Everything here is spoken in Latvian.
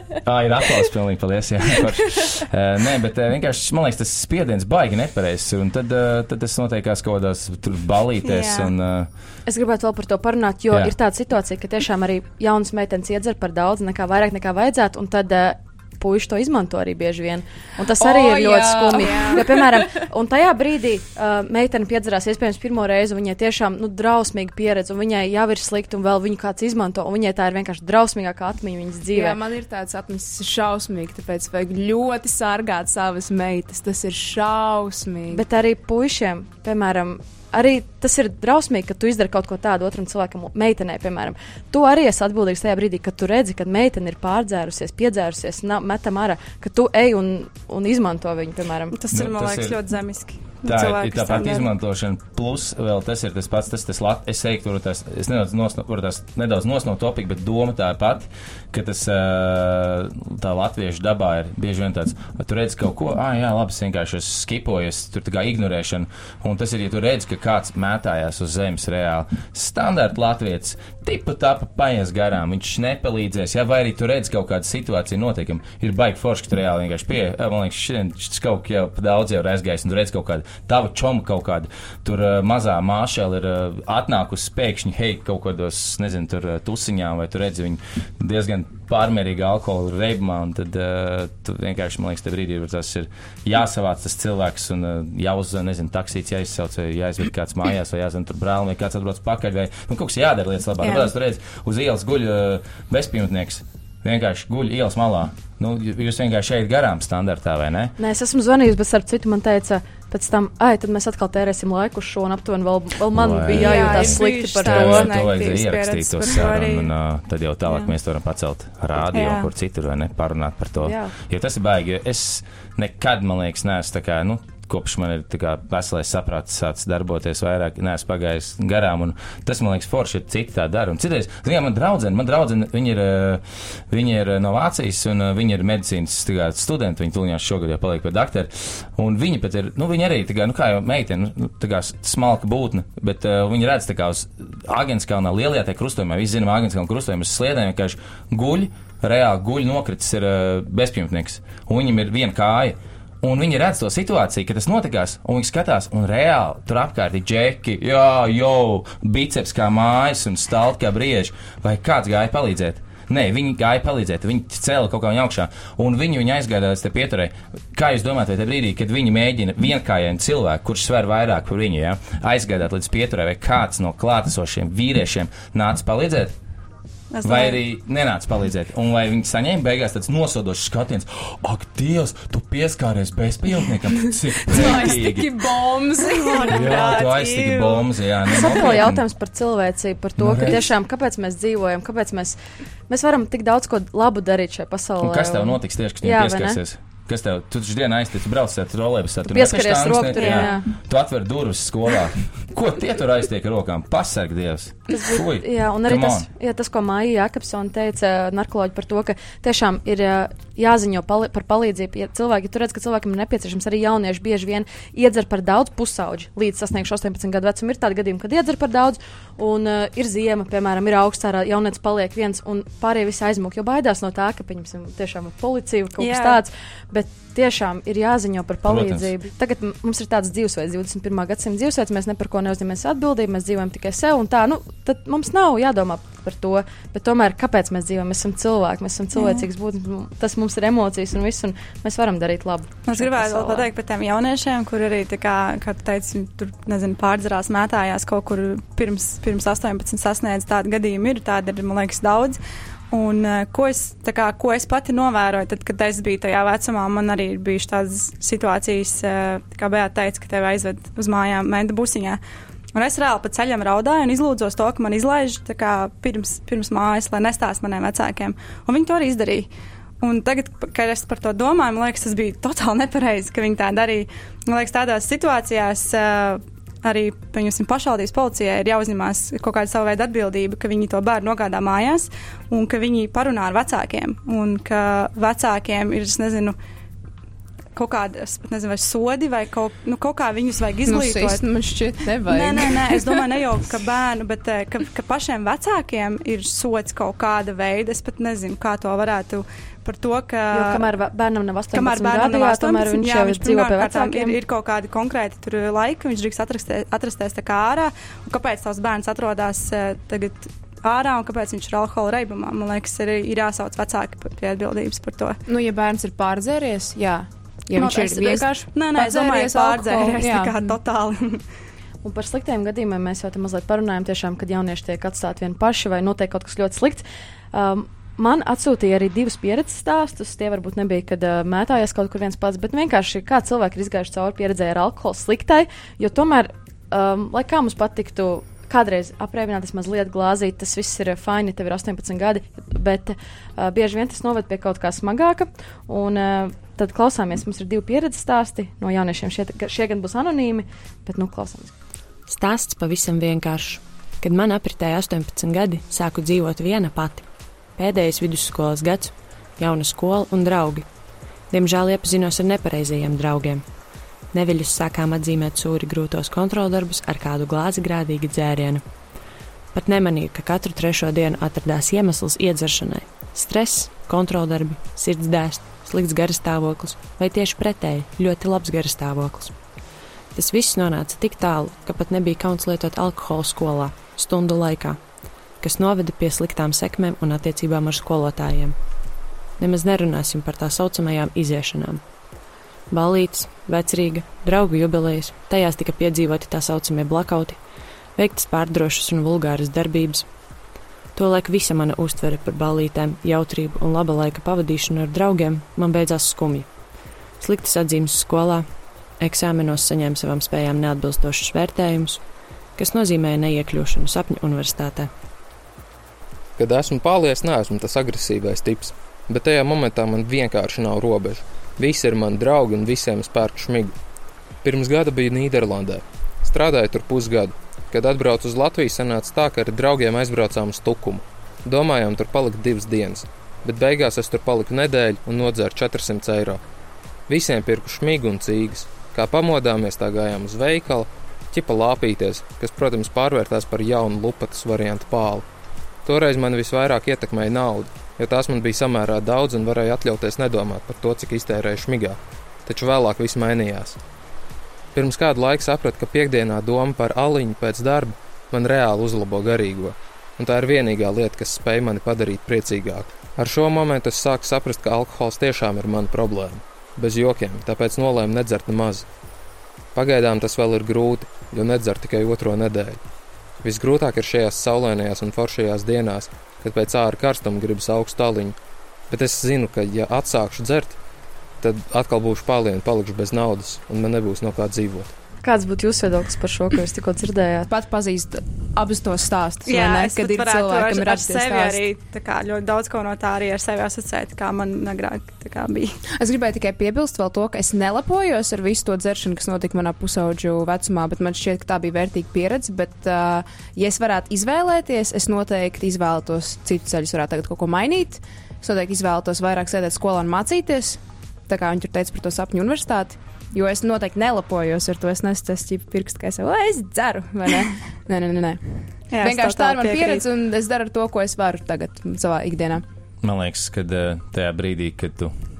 Ah, ir aplausos, pilnīgi. Paldies. Jā, uh, nē, bet uh, vienkārši man liekas, tas spiediens baigi nepareizs. Un tad, uh, tad tas notiekās kaut kādās balītēs. Jā. Un, uh, Es gribētu vēl par to parunāt, jo. Jā. ir tāda situācija, ka tiešām arī jaunas meitenes iedzer par daudz, nekā vairāk nekā vajadzētu, un tad uh, puiši to izmanto arī bieži vien. Un tas arī O, ir ļoti jā. skumji. Jo, piemēram, un tajā brīdī uh, meitene piedzerās iespējams pirmo reizi, un viņai tiešām nu, drausmīga pieredze, un viņai jau ir slikti, un vēl viņu kāds izmanto, un viņai tā ir vienkārši drausmīgākā atmiņa viņas dzīvē. Jā, man ir tāds atmiņas, šausmīgi, tāpēc vajag ļoti sargāt savas meitas. Tas ir šausmīgi. Bet arī puišiem, piemēram, arī tas ir drausmīgi, ka tu izdari kaut ko tādu otram cilvēkam, meitenei, piemēram. Tu arī esi atbildīgs tajā brīdī, kad tu redzi, ka meitene ir pārdzērusies, piedzērusies, na- metam ārā, ka tu ej un, un izmanto viņu, piemēram. Tas Nu, ir, man tas liekas, ļoti zemiski. Tā ir kas tāpat dara. izmantošana, plus vēl tas ir tas pats, tas, tas lat, es teiktu, tas, es nedaudz, nosno, tās nedaudz nosno topika, bet doma tā ir pati, ka tas tā latviešu dabā ir bieži vien tāds, tu redz kaut ko, ah, jā, labi, es vienkārši esmu skipojies, tur tā kā ignorēšana, un tas ir, ja tu redz, ka kāds mētājās uz zemes reāli, standarta latvietis, tipa tapa paies garām, viņš nepalīdzēs, jā, vai arī tu redz kaut kādu situāciju notiekam, ir baigi forši, ka tu reāli vienkārši pie, man liekas, šis kaut kā jau daudz jau ir aizgājis, un tu redz kaut kādu tavu čomu kaut kādu, tur uh, mazā māšēla ir uh, atnākusi pēkšņi, hei, kaut kādos, nezinu, tur uh, tusiņām, vai tu redzi viņu diezgan pārmērīgi alkohola reibumā, un tad uh, tu vienkārši, man liekas, te brīdī ir tas ir jāsavāc tas cilvēks un uh, jāuzzina, nezinu, taksīts jāizsauc, vai jāizved kāds mājās, vai jāzina tur brāli, vai kāds atbrauc pakaļ, vai nu, kaut kas jādara lietas labāk. Jā. Tu redzi, uz ielas guļ uh, bezpajumtnieks. Vienkārši guļ ielas malā. Nu, jūs vienkārši ejat garām standartā, vai ne? Nē, es esmu zvanījis, bet starp citu man teica, pēc tam, ai, tad mēs atkal tērēsim laiku šo, un aptuveni vēl, vēl man Vai. bija Jā, jājūtās ir slikti par Jā, to. tādas to vajadzēja ierakstīt to sarunu, un uh, tad jau tālāk Jā. mēs to varam pacelt rādio Jā. kur citur, vai ne, parunāt par to. Jā. Jo tas ir baigi, jo es nekad, man liekas, neesmu tā kā, nu, kopš man ir veselais saprāts sācis darboties vairāk, neesmu pagājis garām, tas, man liekas, forši, ja citi tā dara. Un citreiz, zinām, man draudzene, man draudzene, viņi ir, uh, viņi ir uh, no Vācijas, un uh, viņi ir medicīnas kā, studenti, viņi tuliņās šogad jau paliek pie doktora, un viņi pat ir, nu, viņi arī, kā, nu, kā jau meitene, nu, tā kā smalka būtne, bet uh, viņi redz tā kā uz Agenskalnā lielajā tajā krustojumā, visi zinām Agenskalna krustojumu, uz sliedēm vienkārši guļ, reāli guļ nokritis ir uh, bezpjumtnieks, un viņam ir viena kāja. Un viņi redz to situāciju, ka tas notikās, un viņi skatās, un reāli tur apkārt ir džeki, jā, jau biceps kā mājas un stalti kā brieži, vai kāds gāja palīdzēt. Nē, viņi gāja palīdzēt, viņi cēla kaut kā viņu augšā, un viņi viņu aizgāja līdz pieturē. Kā jūs domājat, vai tajā brīdī, kad viņi mēģina vienkāršiem cilvēku, kurš sver vairāk par viņu, ja, aizgādāt līdz pieturē, vai kāds no klātesošiem vīriešiem nāca palīdzēt? Vai arī nenāca palīdzēt, un vai viņi saņēma beigās tāds nosodošs skatiens, ak, Dievs, tu pieskāries bezpilotniekam, cik Aiztiki bombas. Jā, tu aiztiki bombas, jā. Tas atkal nopietni. jautājums par cilvēcību, par to, Nu, ka tiešām kāpēc mēs dzīvojam, kāpēc mēs, mēs varam tik daudz ko labu darīt šajā pasaulē. Un kas tev notiks tieši, kad ne? pieskarsies? Kas tev, tu taču dienā aiztiec, brauc ar trolēbusā, tu pieskaries jā. Tu atver durvis skolā. Ko tie tur aiztiek ar rokām? Pasarg Dievs. Fui. Jā, un arī Come tas, on. jā, tas, ko Maija Jakobsona teica, narkoloģi par to, ka tiešām ir jāziņo pali par palīdzību. Ja cilvēki, ja tu redz, ka cilvēkam ir nepieciešams arī jaunieši bieži vien iedzer par daudz pusauģi līdz sasniegšu 18 gadu vecumu. Ir tādi gadījumi, kad iedzer par daudz, un uh, ir ziema, piemēram, ir augsts ārā, jaunietis paliek viens, un pārējie visi aizmūk, jo baidās no tā, ka, pieņemsim, tiešām ir policija vai kaut kas Jā. tāds. Bet tiešām ir jāziņo par Protams. palīdzību. Tagad m- mums ir tāds dzīvesveids, 21. gadsimta dzīvesveids, mēs ne par ko neuzņemamies atbildību, mēs dzīvojam tikai sev, un tā, nu, tad mums nav jādomā par to, bet tomēr, kāpēc mēs dzīvojam, mēs esam cilvēki, mēs esam cilvēcīgs būtnes, tas mums ir emocijas un viss, un mēs varam darīt labu. Es gribētu vēl pateikt par tiem jauniešiem, kur arī, kā, kā tu teici, tur, nezinu, pārdzerās, mētājās kaut kur pirms, pirms 18 sasniedz tādu gadījumu. Ir tādi, ir, man liekas, daudz. Un, eh, ko, es, kā, ko es pati novēroju, tad, kad es biju tajā vecumā, man arī ir bijušas tādas situācijas, eh, kā Bēta teica, ka tevi aizved uz mājām mēnda busiņā. Un es reāli pa ceļam raudāju un izlūdzos to, ka man izlaiž kā, pirms, pirms mājas, lai nestāst maniem vecākiem. Un viņi to arī izdarīja. Un tagad, kad es par to domāju, man liekas, tas bija totāli nepareizi, ka viņi tā darīja. Man liekas, tādās situācijās uh, arī pašvaldības policijai ir jāuzņemās kaut kāda sava veida atbildība, ka viņi to bērnu nogādā mājās un ka viņi parunā ar vecākiem. Un ka vecākiem ir, es nezinu, kaut kāda, es pat nezinu, vai sodi vai kaut, nu, kaut kā viņus vajag Nu, izglītot. sist, man šķiet, nevajag. Nē, nē, nē, es domāju, ne jau ka bērnu, bet eh, ka, ka pašiem vecākiem ir sots kaut kāda veida. Es pat nezinu, kā to varētu par to, ka. Jo kamēr bērnam nav 18 Kamēr bērnam gadu, nav jā, tomēr 18, viņš jā, jau viņš ir dzīvo pie vecākiem. Ir, ir kaut kādi konkrēti tur laiki, viņš drīkst atrasties, atrasties tā kā ārā. Un kāpēc tavs bērns atrodas eh, tagad ārā un kāpēc viņš ir alkohola reibumā? Man liekas, ir, ir jāsauc vecāki par- pie atbildības par to. Nu, ja bērns ir pārdzēries, jā. Ja Nu, viņš ir vienkārši. Nē, nē, es domāju, pārdzēries tā kā totāli. Un par sliktiem gadījumiem mēs jau te mazliet parunājam, tiešām, kad jaunieši tiek atstāti vieni paši vai notiek kaut kas ļoti slikts. Um, man atsūtīja arī divus pieredzes stāstus. Tie varbūt nebija, kad uh, mētājās kaut kur viens pats, bet vienkārši kā cilvēki ir izgājuši cauri pieredzēji ar alkoholu sliktai, jo tomēr, um, lai kā mums patiktu. Kādreiz aprēķināties mazliet glāzīt, tas viss ir fini, tev ir 18 gadi, bet uh, bieži vien tas noved pie kaut kā smagāka. Un, uh, tad klausāmies, mums ir divi pieredzes stāsti no jauniešiem. Šie, šie gan būs anonīmi, bet nu klausāmies. Stāsts pavisam vienkāršs. Kad man apritēja 18 gadi, sāku dzīvot viena pati. Pēdējais vidusskolas gads, jauna skola un draugi. Diemžēl iepazinos ar nepareizajiem draugiem. Neviļus sākām atzīmēt sūri grūtos kontroldarbus ar kādu glāzi grādīga dzēriena. Pat nemanīju, ka katru trešo dienu atradās iemesls iedzeršanai - stress, kontroldarbi, sirds dēst, slikts garastāvoklis vai tieši pretēji - ļoti labs garastāvoklis. Tas viss nonāca tik tālu, ka pat nebija kauns lietot alkoholu skolā, stundu laikā, kas noveda pie sliktām sekmēm un attiecībām ar skolotājiem. Nemaz nerunāsim par tā saucamajām iziešanām. Balītes, vecrīga, draugu jubilejas, tajās tika piedzīvoti tā saucamie blakauti, veiktas pārdrošas un vulgāras darbības. Tolēk visa mana uztvere par balītēm, jautrību un laba laika pavadīšanu ar draugiem man beidzās skumji. Sliktas atzīmes skolā, eksāmenos saņēma savām spējām neatbilstošus vērtējumus, kas nozīmēja neiekļūšanu sapņu universitātē. Kad esmu pālies, neesmu tas agresīvais tips, bet tajā momentā man vienkārši nav robežu. Visi ir mani draugi un visiem es pērku šmigu. Pirms gada biju Nīderlandē. Strādāju tur pusgadu. Kad atbraucu uz Latviju, sanāca tā, ka ar draugiem aizbraucām uz Tukumu. Domājām tur palikt divas dienas, bet beigās es tur paliku nedēļu un nodzēru 400 eiro. Visiem pirku šmigu un cīgas. Kā pamodāmies, tā gājām uz veikalu, ķipa lāpīties, kas, protams, pārvērtās par jaunu lupatas variantu pāli. Toreiz man visvairāk ietekmēja nauda, jo tās man bija samērā daudz un varēja atļauties nedomāt par to, cik iztērēju šmigā. Taču vēlāk viss mainījās. Pirms kādu laiku sapratu, ka piekdienā doma par aliņu pēc darba man reāli uzlabo garīgo. un tā ir vienīgā lieta, kas spēj mani padarīt priecīgāku. Ar šo momentu es sāku saprast, ka alkohols tiešām ir mana problēma. Bez jokiem, tāpēc nolēmu nedzert nemaz. Pagaidām tas vēl ir grūti, jo nedzeru tikai otro nedēļu. Visgrūtāk ir šajās saulainajās un foršajās dienās, kad pēc ārā karstuma gribas augstu taliņu, bet es zinu, ka, ja atsākšu dzert, tad atkal būšu pārlienu, palikšu bez naudas un man nebūs no kā dzīvot. Kāds būtu jūsu viedoklis par šo, ko jūs tikko dzirdējāt? Pat pazīst abus tos stāstus. Jā, vai ne? es kad ir varētu cilvēki, kam ir ar, ar sevi arī tā kā, ļoti daudz ko no tā arī ar sevi asociēt, kā man agrāk tā kā bija. Es gribēju tikai piebilst vēl to, ka es nelepojos ar visu to dzeršanu, kas notika manā pusauģu vecumā, bet man šķiet, ka tā bija vērtīga pieredze. Bet, uh, ja es varētu izvēlēties, es noteikti izvēlētos citu ceļu, es varētu tagad kaut ko mainīt. Es noteikti izvēlētos vairāk sēdēt skolā un mācīties, tā kā viņi tur teica par to sapņu universitāti. Jo es noteikti nelepojos ar to. Es nesu tas ķip pirkstu, ka es jau "O, es dzeru. vai ne? Nē, nē, nē. nē. Jā, es Vienkārši tā ir mana pieredze, un es daru ar to, ko es varu tagad savā ikdienā. Man liekas, ka tajā brīdī, kad tu